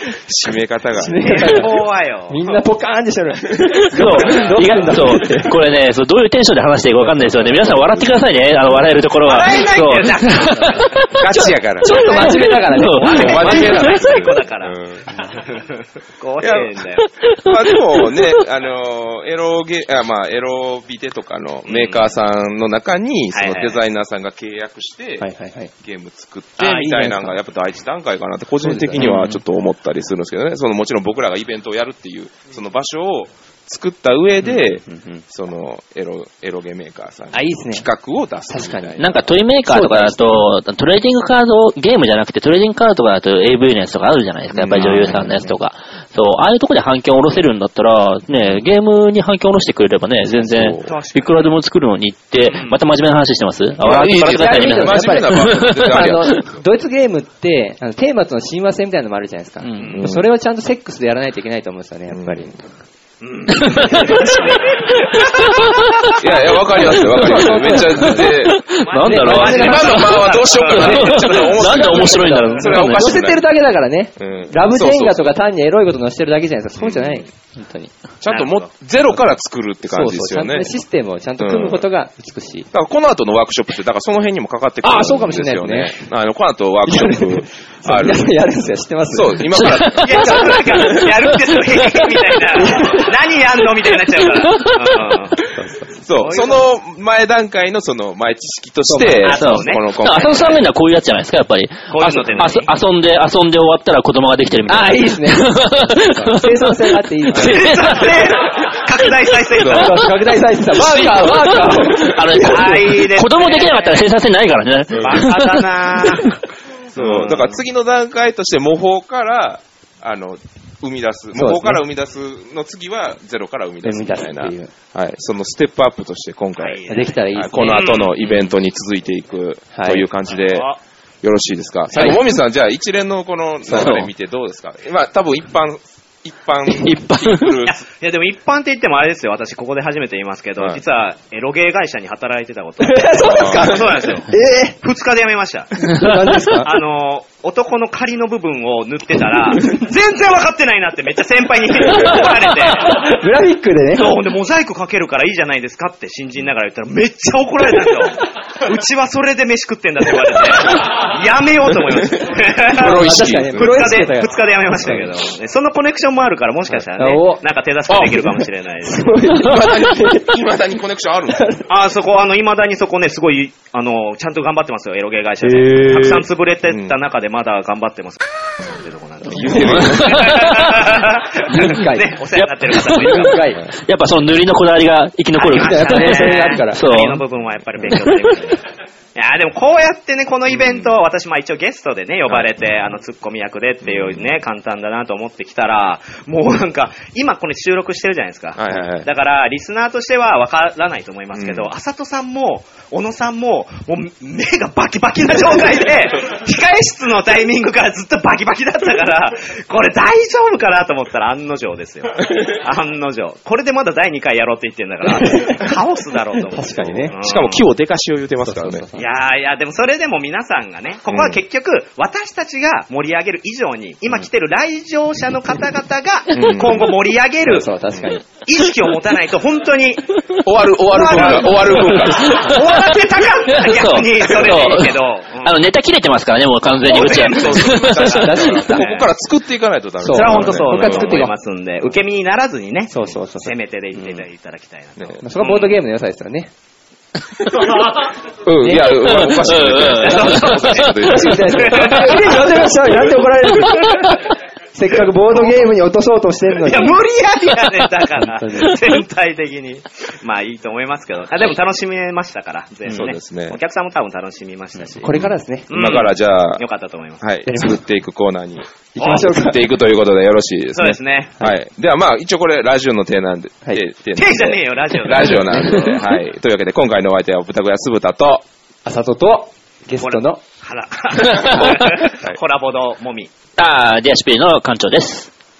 締め方が。結構はよ。みんなポカーンってしてる。 そう、意外と、そう、これね、そう、どういうテンションで話していいかわかんないですよね。皆さん笑ってくださいね、あの、笑えるところは。笑えないんだよなそう。ガチやから。ちょっと真面目だからね。そう真面目だから。真面目だからうん 怖いんだよ。 まあでも ね、あの、エロゲ、あまあエロビデとかのメーカーさんの中に、んそのデザイナーさんが契約して、はいはいはい。ゲーム作ってあーみたいなのがやっぱ第一段階かなって個人的にはちょっと思ったりするんですけどね、そのもちろん僕らがイベントをやるっていう、その場所を作った上で、そのエロ、エロゲメーカーさんにあ、いいですね。企画を出すみたいな。なんかトイメーカーとかだと、トレーディングカード、ゲームじゃなくてトレーディングカードとかだと AV のやつとかあるじゃないですか、やっぱり女優さんのやつとか。そう、ああいうとこで反響を下ろせるんだったら、ね、ゲームに反響を下ろしてくれればね、全然そう、いくらでも作るのにってう、んまた真面目な話してますあ、あ笑いいってですくださいね、いやい皆やさん。真面目な場合絶対あありやの、ドイツゲームって、あのテーマとの親和性みたいなのもあるじゃないですか。うんうんそれをちゃんとセックスでやらないといけないと思うんですよね、やっぱり。いやいや、わかりますよ、わかりますよ。めっちゃ、で、 なんだろう今のまあはどうしようかなって、ちょっと思って なんで面白いんだろう。それはおか寄しせくなてるい。だけだからね。うんラブジェンガとか単にエロいこと載せてるだけじゃないですか。そうじゃない。本当に。ちゃんとも、ゼロから作るって感じですよそうそうちゃんねと。システムをちゃんと組むことが美しい。だからこの後のワークショップって、だからその辺にもかかってくるんあでーすそうよかね。もしれないですね。あの、この後ワークショ ップあるや。るやるんですよ。知ってますそう、今 から。いや、ちょっとなんか、やるんですよ、へへへみたいな。何やんのみたいになっちゃう から。そう、その前段階のその前知識としそうて、あそうねこの今浅野さんのはこういうやつじゃないですか、やっぱり。こういうのって何あそあそ遊んで、遊んで終わったら子供ができてるみたいな。ああ、いい ですね。生産性があっていいですね。うん。撮影拡大再生そう拡大再生さ、ワーカー、ワーカー。あのねあいいですね子供できなかったら生産性ないからね。バカだなぁ。そう、だから次の段階として模倣から、あの、生み出す。すね模倣から生み出すの次はゼロから生み出すみたいな。生み出すっはい。そのステップアップとして今回、はいできたらいいではすいこね。の後のイベントに続いていくはいという感じで、よろしいですか。最後、もみさん、じゃあ一連のこの流れ見てどうですかまあ多分一般、 一般、一般シンプルいや、いやでも一般って言ってもあれですよ。私ここで初めて言いますけど、はい実はエロゲー会社に働いてたこと。そうですあかーそうなんですよ。え二日で辞めました。何ですかあの、男の仮の部分を塗ってたら、全然分かってないなってめっちゃ先輩に怒られて。グラフィッ クでね。そう、ほんで、モザイクかけるからいいじゃないですかって新人ながら言ったらめっちゃ怒られたんです よ。うちはそれで飯食ってんだって言われて、やめようと思いました。プロ意確識かにね二プロ意日識で、だよ二日でやめましたけど、そのコネクションもあるから、もしかしたらねお、なんか手助けできるかもしれないです。 いまだにコネクションあるんですね あそこ、あの、未だにそこね、すごい、あの、ちゃんと頑張ってますよ、エロゲー会社へーで。たくさん潰れてった中でまだ頑張ってます。ってとこなんで。言っ てるよね言うかいね、お世話になってる方もいるから。深い。やっぱその塗りのこだわりが生き残る。ありましやったぱねりそれがあるから。そう国の部分はやっぱり勉強になりましたね。いやーでもこうやってね、このイベント、私まあ一応ゲストでね、呼ばれて、あの、ツッコミ役でっていうね、簡単だなと思ってきたら、もうなんか、今これ収録してるじゃないですか。はいはいはいだから、リスナーとしてはわからないと思いますけど、あさとさんも、小野さんも、もう目がバキバキな状態で、控え室のタイミングからずっとバキバキだったから、これ大丈夫かなと思ったら案の定ですよ。案の定。これでまだ第2回やろうって言ってんだから、カオスだろうと思って。確かにねうんしかも、木をでかしを言うてますからね。いやーいや、でもそれでも皆さんがね、ここは結局、私たちが盛り上げる以上に、今来てる来場者の方々が、うん今後盛り上げる そう、確かに。意識を持たないと、本当に、終わる、終わる文化、終わる文化です。終わらせたかった逆に、それでいいけど。うんあの、ネタ切れてますからね、もう完全に。うちは。そうそうそう確かに 確かにここから作っていかないとダメそうそれは本当そうここだかとら作って思いいこうますんで、受け身にならずにね、そうそうそうそうせめてで言っていただきたいなと。まあそこはボードゲームの良さですよ ね。うん、いや、うんおかしいこと言ってないうんおかしいこと言って確ないかに確かに。やってらっしゃい。なんで怒られるせっかくボードゲームに落とそうとしてるの いにや、。無理やりやね、だから本当、全体的に。まあいいと思いますけど。あでも楽しめましたから、全部ね。そうですねお客さんも多分楽しみましたし。これからですね。うん今からじゃあ、よかったと思います。はい、作っていくコーナーに行きましょう作っていくということでよろしいですそうねで。すね。はい。ではまあ、一応これラジオの手なんで、はい手手じゃねえよ、ラジオ。ラジオなんで、はい。というわけで、今回のお相手は、豚小屋酢豚と、あさとと、ゲストの、 腹。 はいコラボのもみ。あー、ディアシピリの館長です。